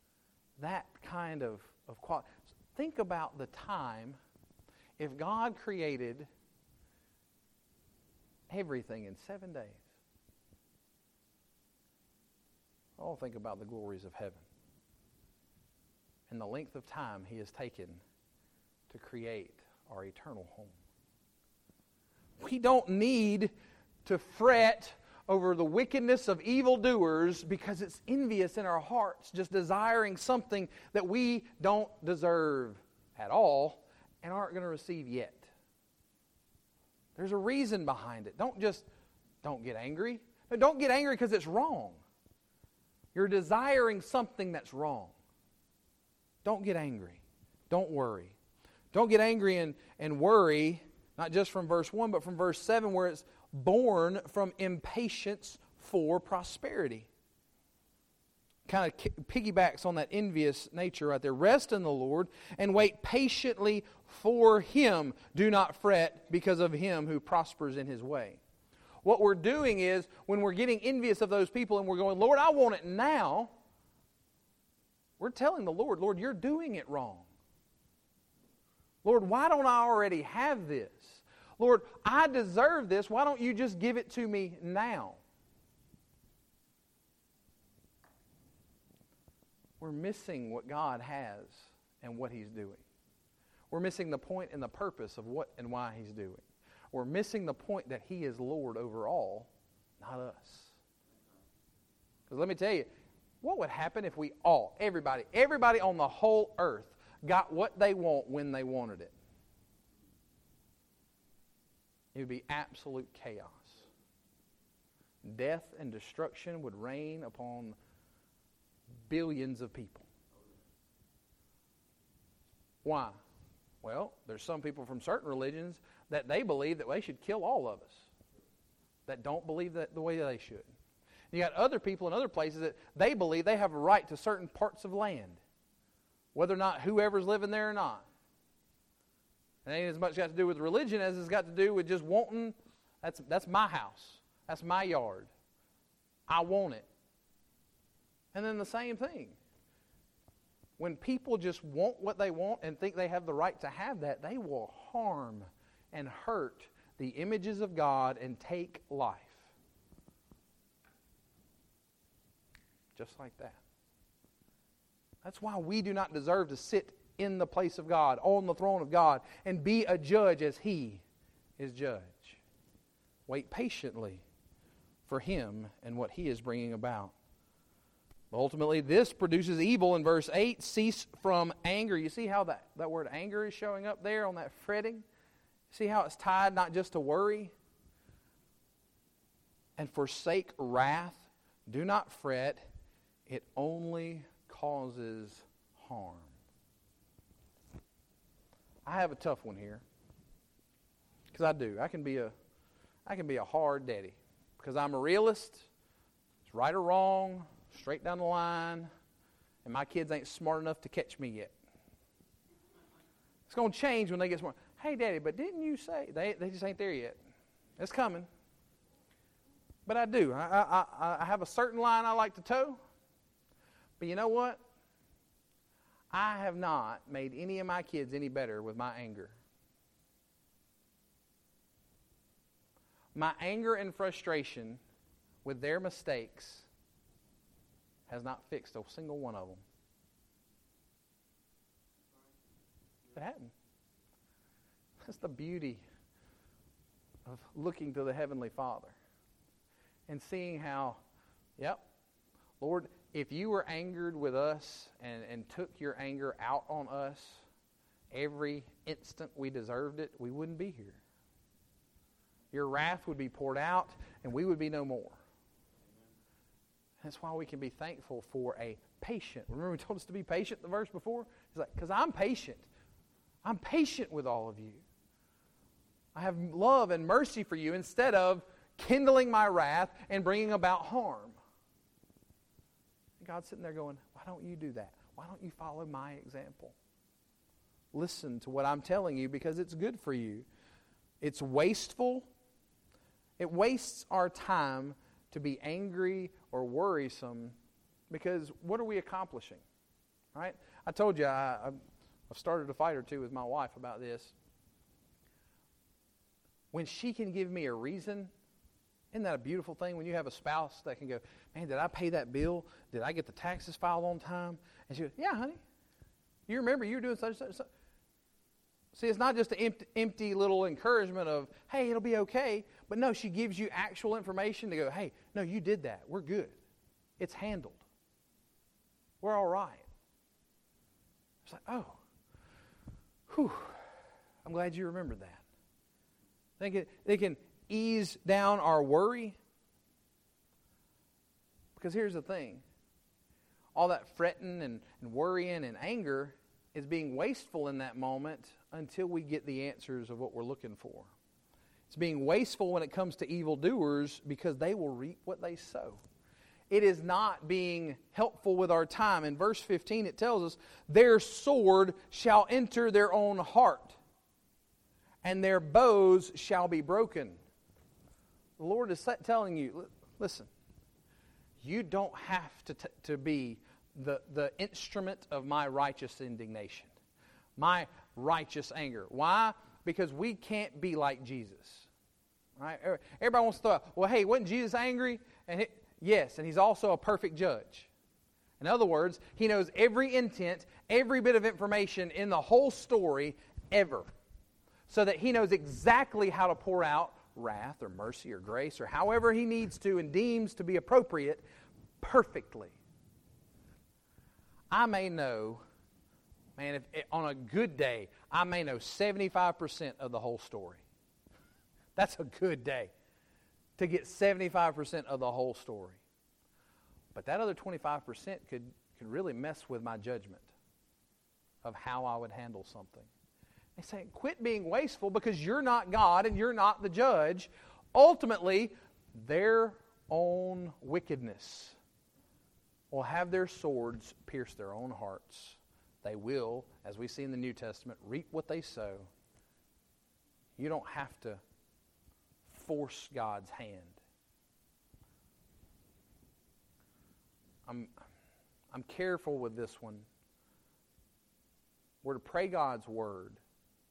That kind of, of quality. Think about the time if God created everything in seven days. Oh, think about the glories of heaven and the length of time He has taken to create our eternal home. We don't need to fret over the wickedness of evildoers because it's envious in our hearts, just desiring something that we don't deserve at all and aren't going to receive yet. There's a reason behind it. Don't just don't get angry. No, don't get angry because it's wrong. You're desiring something that's wrong. Don't get angry. Don't worry. Don't get angry and, and worry not just from verse 1, but from verse 7, where it's born from impatience for prosperity. Kind of piggybacks on that envious nature right there. Rest in the Lord and wait patiently for Him. Do not fret because of Him who prospers in His way. What we're doing is when we're getting envious of those people and we're going, Lord, I want it now, we're telling the Lord, Lord, you're doing it wrong. Lord, why don't I already have this? Lord, I deserve this. Why don't you just give it to me now? We're missing what God has and what He's doing. We're missing the point and the purpose of what and why He's doing. We're missing the point that He is Lord over all, not us. Because let me tell you, what would happen if we all, everybody, everybody on the whole earth, got what they want when they wanted it. It would be absolute chaos. Death and destruction would reign upon billions of people. Why? Well, there's some people from certain religions that they believe that they should kill all of us, that don't believe that the way they should. You got other people in other places that they believe they have a right to certain parts of land whether or not whoever's living there or not. It ain't as much got to do with religion as it's got to do with just wanting. That's, that's my house. That's my yard. I want it. And then the same thing. When people just want what they want and think they have the right to have that, they will harm and hurt the images of God and take life. Just like that. That's why we do not deserve to sit in the place of God, on the throne of God, and be a judge as He is judge. Wait patiently for Him and what He is bringing about. Ultimately, this produces evil in verse 8. Cease from anger. You see how that, that word anger is showing up there on that fretting? See how it's tied not just to worry? And forsake wrath. Do not fret, it only causes harm. I have a tough one here. Because I do. I can be a I can be a hard daddy. Because I'm a realist. It's right or wrong, straight down the line, and my kids ain't smart enough to catch me yet. It's going to change when they get smart. Hey, Daddy, but didn't you say? They, they just ain't there yet. It's coming. But I do. I, I, I have a certain line I like to toe. But you know what? I have not made any of my kids any better with my anger. My anger and frustration with their mistakes has not fixed a single one of them. It hadn't. That's the beauty of looking to the Heavenly Father and seeing how, yep, Lord, if you were angered with us and, and took your anger out on us every instant we deserved it, we wouldn't be here. Your wrath would be poured out and we would be no more. That's why we can be thankful for a patient. Remember, we told us to be patient the verse before? He's like, because I'm patient. I'm patient with all of you. I have love and mercy for you instead of kindling my wrath and bringing about harm. God's sitting there going, Why don't you do that? Why don't you follow my example? Listen to what I'm telling you because it's good for you. It's wasteful. It wastes our time to be angry or worrisome because what are we accomplishing? Right? I told you I, I've started a fight or two with my wife about this. When she can give me a reason, isn't that a beautiful thing when you have a spouse that can go, Man, did I pay that bill? Did I get the taxes filed on time? And she goes, Yeah, honey. You remember you were doing such and such. See, it's not just an empty, empty little encouragement of, Hey, it'll be okay. But no, she gives you actual information to go, Hey, no, you did that. We're good. It's handled. We're all right. It's like, Oh, Whew. I'm glad you remembered that. They can, they can ease down our worry. Because here's the thing all that fretting and, and worrying and anger is being wasteful in that moment until we get the answers of what we're looking for. It's being wasteful when it comes to evildoers because they will reap what they sow it is not being helpful with our time. In verse 15, it tells us, Their sword shall enter their own heart, and their bows shall be broken. The Lord is telling you, listen, you don't have to, t- to be the, the instrument of my righteous indignation, my righteous anger. Why? Because we can't be like Jesus. Right? Everybody wants to throw out, well, hey, wasn't Jesus angry? And Yes, and he's also a perfect judge. In other words, he knows every intent, every bit of information in the whole story ever. So that he knows exactly how to pour out wrath or mercy or grace or however he needs to and deems to be appropriate perfectly. I may know, man, if, eh, on a good day, I may know 75% of the whole story. That's a good day to get 75% of the whole story. But that other 25% could, could really mess with my judgment of how I would handle something. They say, quit being wasteful because you're not God and you're not the judge. Ultimately, their own wickedness will have their swords pierce their own hearts. They will, as we see in the New Testament, reap what they sow. You don't have to force God's hand. I'm, I'm careful with this one. We're to pray God's word.